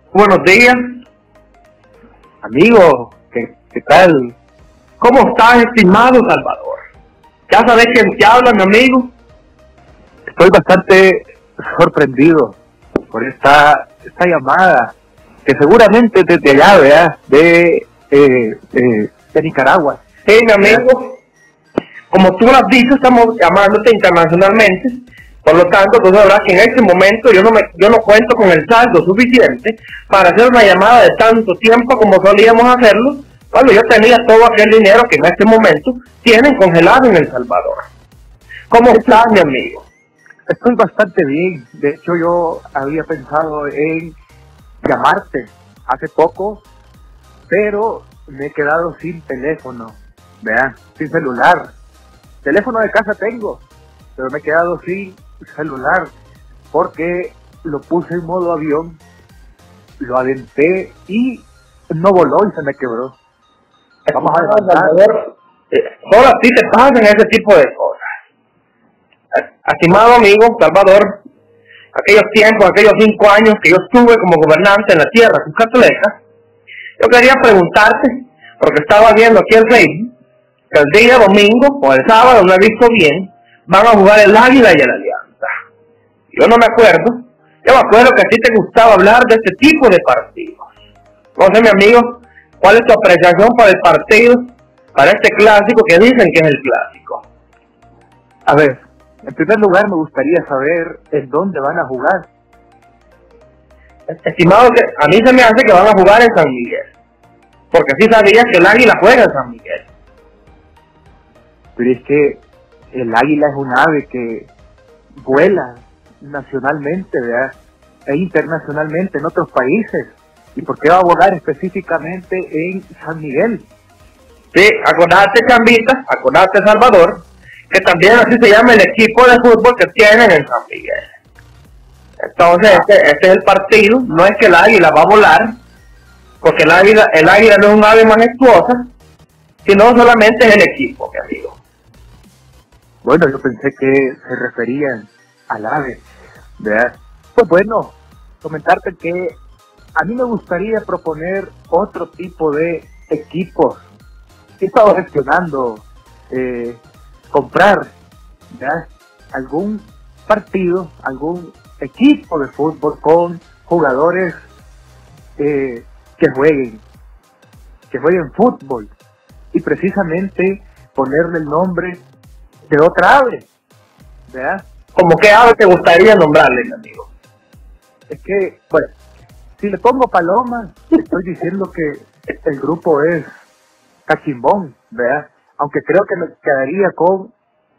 Buenos días. Buenos días. Amigo, ¿qué, qué tal? ¿Cómo estás, estimado Salvador? ¿Ya sabes quién te habla, mi amigo? Estoy bastante sorprendido por esta, esta llamada, que seguramente desde allá, ¿verdad? De, eh, eh, de Nicaragua. Sí, mi amigo. Como tú lo has dicho, estamos llamándote internacionalmente. Por lo tanto, tú sabrás que en este momento yo no, me, yo no cuento con el saldo suficiente para hacer una llamada de tanto tiempo como solíamos hacerlo cuando yo tenía todo aquel dinero que en este momento tienen congelado en El Salvador. ¿Cómo estás, mi amigo? Estoy bastante bien. De hecho, yo había pensado en llamarte hace poco, pero me he quedado sin teléfono, vean, sin celular. Teléfono de casa tengo, pero me he quedado sin celular porque lo puse en modo avión, lo aventé y no voló y se me quebró. Vamos a. Eh, Solo a ti te pasan ese tipo de cosas. Estimado amigo Salvador, aquellos tiempos, aquellos cinco años que yo estuve como gobernante en la tierra católica, yo quería preguntarte, porque estaba viendo aquí el rey, que el día domingo o el sábado, no he visto bien, van a jugar el Águila y el Alianza. Yo no me acuerdo, yo me acuerdo que a ti te gustaba hablar de este tipo de partidos. No sé, mi amigo, ¿cuál es tu apreciación para el partido, para este clásico que dicen que es el clásico? A ver, en primer lugar me gustaría saber en dónde van a jugar. Estimado, que a mí se me hace que van a jugar en San Miguel. Porque sí sabías que el Águila juega en San Miguel. Pero es que el águila es un ave que vuela nacionalmente, ¿verdad? E internacionalmente en otros países. ¿Y por qué va a volar específicamente en San Miguel? Sí, acordate Chambita, acordate Salvador, que también así se llama el equipo de fútbol que tienen en San Miguel. Entonces, este, este es el partido, no es que el águila va a volar, porque el águila, el águila no es un ave majestuosa, sino solamente es el equipo, mi amigo. Bueno, yo pensé que se referían al ave, ¿verdad? Pues bueno, comentarte que a mí me gustaría proponer otro tipo de equipos. He estado gestionando eh, comprar ¿verdad? algún partido, algún equipo de fútbol con jugadores eh, que jueguen, que jueguen fútbol y precisamente ponerle el nombre de otra ave, ¿verdad? ¿Como qué ave te gustaría nombrarle, mi amigo? Es que, bueno, si le pongo paloma, estoy diciendo que el grupo es cachimbón, ¿verdad? Aunque creo que me quedaría con